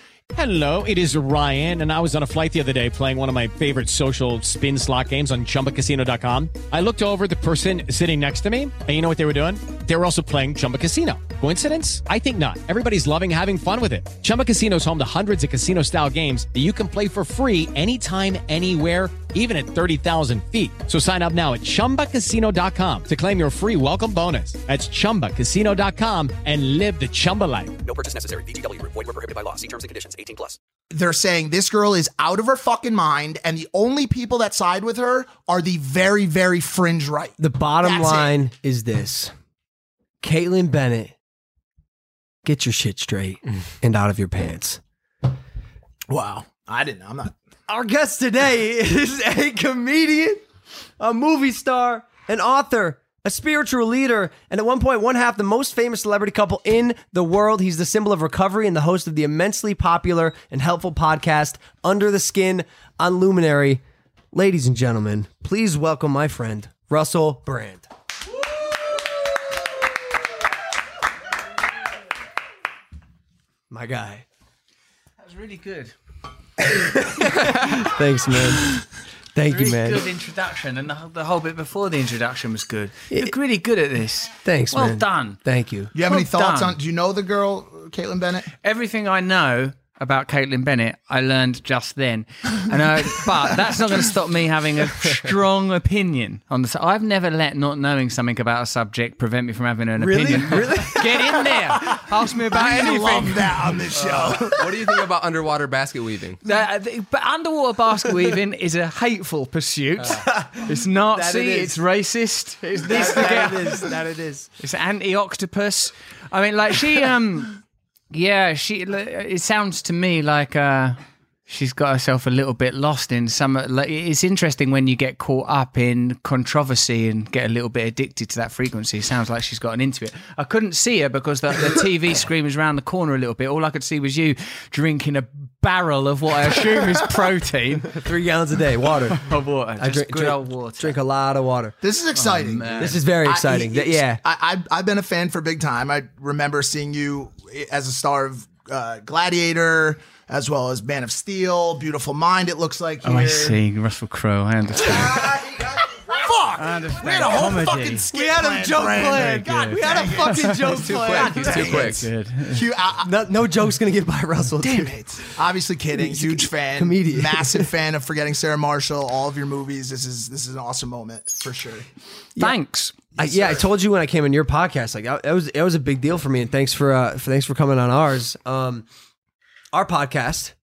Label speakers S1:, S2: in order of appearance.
S1: Hello, it is Ryan, and I was on a flight the other day playing one of my favorite social spin slot games on chumbacasino.com. I looked over the person sitting next to me, and you know what they were doing? They were also playing Chumba Casino. Coincidence? I think not. Everybody's loving having fun with it. Chumba Casino is home to hundreds of casino style games that you can play for free anytime, anywhere, even at 30,000 feet. So sign up now at chumbacasino.com to claim your free welcome bonus. That's chumbacasino.com and live the Chumba life.
S2: No purchase necessary. VGW Group. Void were prohibited by law. See terms and conditions. 18 plus.
S3: They're saying this girl is out of her fucking mind, and the only people that side with her are the very, very fringe right.
S4: The bottom
S3: That's
S4: line is this Kaitlin Bennett, get your shit straight and out of your pants.
S3: Wow. I didn't know. I'm not.
S4: Our guest today is a comedian, a movie star, an author, a spiritual leader, and at one point, one half the most famous celebrity couple in the world. He's the symbol of recovery and the host of the immensely popular and helpful podcast, Under the Skin on Luminary. Ladies and gentlemen, please welcome my friend, Russell Brand. My guy.
S5: That was really good.
S4: Thanks, man. Thank
S5: really
S4: you, man.
S5: good introduction, and the, whole- the whole bit before the introduction was good. You're really good at this.
S4: Thanks,
S5: well
S4: man.
S5: done.
S4: Thank you.
S3: Do you have
S5: Well
S3: any thoughts
S5: done.
S3: on? Do you know the girl, Kaitlin Bennett?
S5: Everything I know about Kaitlin Bennett, I learned just then. And I, but that's not going to stop me having a strong opinion on the. I've never let not knowing something about a subject prevent me from having an
S4: Really?
S5: opinion.
S4: Really?
S5: Get in there. Ask me about
S3: I
S5: anything.
S3: love that on this show.
S6: what do you think about underwater basket weaving?
S5: That- but underwater basket weaving is a hateful pursuit. it's Nazi.
S4: That it is.
S5: It's racist. It's this to
S4: that it is. That it is.
S5: It's anti-octopus. I mean, like she, um, yeah, she. It sounds to me like uh, she's got herself a little bit lost in some. Like, it's interesting when you get caught up in controversy and get a little bit addicted to that frequency. It sounds like she's gotten into it. I couldn't see her because the, the TV screen was around the corner a little bit. All I could see was you drinking a barrel of what I assume is protein
S4: Three gallons a day, water.
S5: of water.
S4: I drink,
S5: good
S4: drink,
S5: old water.
S4: drink a lot of water.
S3: This is exciting.
S4: This is very exciting.
S3: it's-
S4: yeah.
S3: I, I, I've been a fan for a big time. I remember seeing you as a star of uh, Gladiator, as well as Man of Steel, Beautiful Mind. It looks like
S5: Oh, I see. Russell Crowe. I understand.
S3: Fuck! We had a whole
S5: Comedy.
S3: fucking skit
S4: We had a joke
S3: Brandon.
S4: planned.
S3: God,
S4: we had a fucking joke
S6: Too
S4: planned.
S6: quick. He's too quick.
S5: Good.
S3: You- I- I-
S4: No, no joke's gonna get by Russell.
S3: Damn
S4: dude.
S3: it. Obviously kidding. Huge fan.
S4: comedian.
S3: Massive fan of Forgetting Sarah Marshall. All of your movies. This is this is an awesome moment for sure.
S5: Thanks.
S4: I, yeah, I told you when I came on your podcast, like I- it was it was a big deal for me, and thanks for uh, for thanks for coming on ours. Um, our podcast.